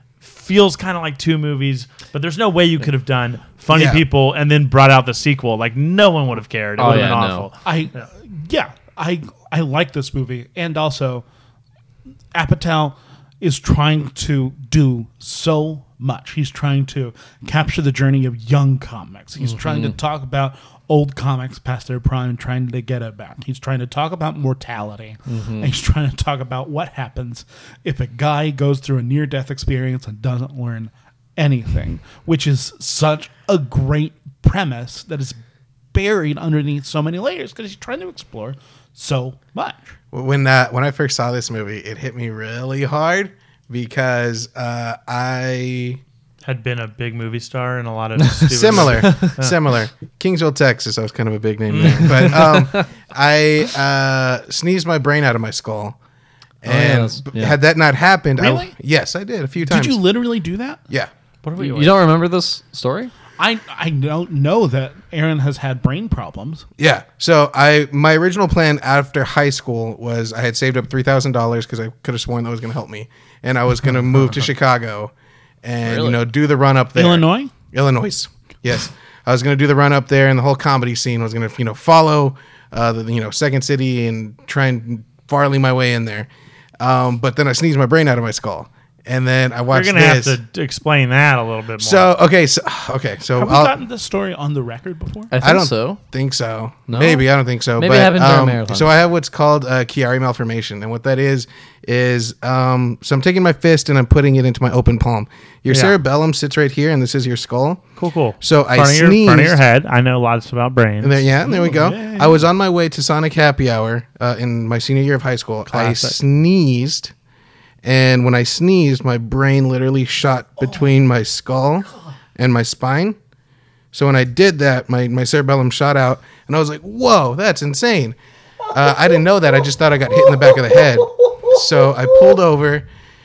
feels kind of like two movies, but there's no way you could have done Funny Yeah. People and then brought out the sequel. Like, no one would have cared. It Oh, would have yeah, been no. awful. I yeah. I I like this movie and also Apatow is trying to do so much. He's trying to capture the journey of young comics. He's trying to talk about old comics past their prime and trying to get it back. He's trying to talk about mortality. And he's trying to talk about what happens if a guy goes through a near death experience and doesn't learn anything, which is such a great premise that is buried underneath so many layers because he's trying to explore so much. when uh, when I first saw this movie, it hit me really hard because uh, I Had been a big movie star and a lot of stupid- similar, similar. Kingsville, Texas. I was kind of a big name there, but um, I uh, sneezed my brain out of my skull, and that's- b- yeah. had that not happened, I, Really? yes, I did a few Did times. you literally do that? yeah, What are we? You don't remember this story? I I don't know that Aaron has had brain problems. yeah. So I my original plan after high school was I had saved up three thousand dollars because I could have sworn that was going to help me, and I was going to move to Chicago, and Really? you know do the run up there, Illinois? Illinois. Yes, I was going to do the run up there, and the whole comedy scene was going to, you know, follow uh, the you know second city and try and farley my way in there. Um, but then I sneezed my brain out of my skull, and then I You're watched gonna this. have to explain that a little bit more. so okay, so okay, so Have we I'll- gotten this story on the record before? I think I don't so. think so. Maybe I don't think so. Maybe it but, happened during um, marathon. So I have what's called a Chiari malformation, and what that is is um, so I'm taking my fist and I'm putting it into my open palm. Your Yeah. cerebellum sits right here, and this is your skull. cool, cool. So I front of, your, front of your sneezed. head. I know lots about brains. And there, yeah, there we go. yeah. I was on my way to Sonic Happy Hour uh, in my senior year of high school. I Classic. sneezed, and when I sneezed, my brain literally shot between my skull and my spine. So when I did that, my, my cerebellum shot out, and I was like, "Whoa, that's insane!" Uh, I didn't know that. I just thought I got hit in the back of the head. So I pulled over.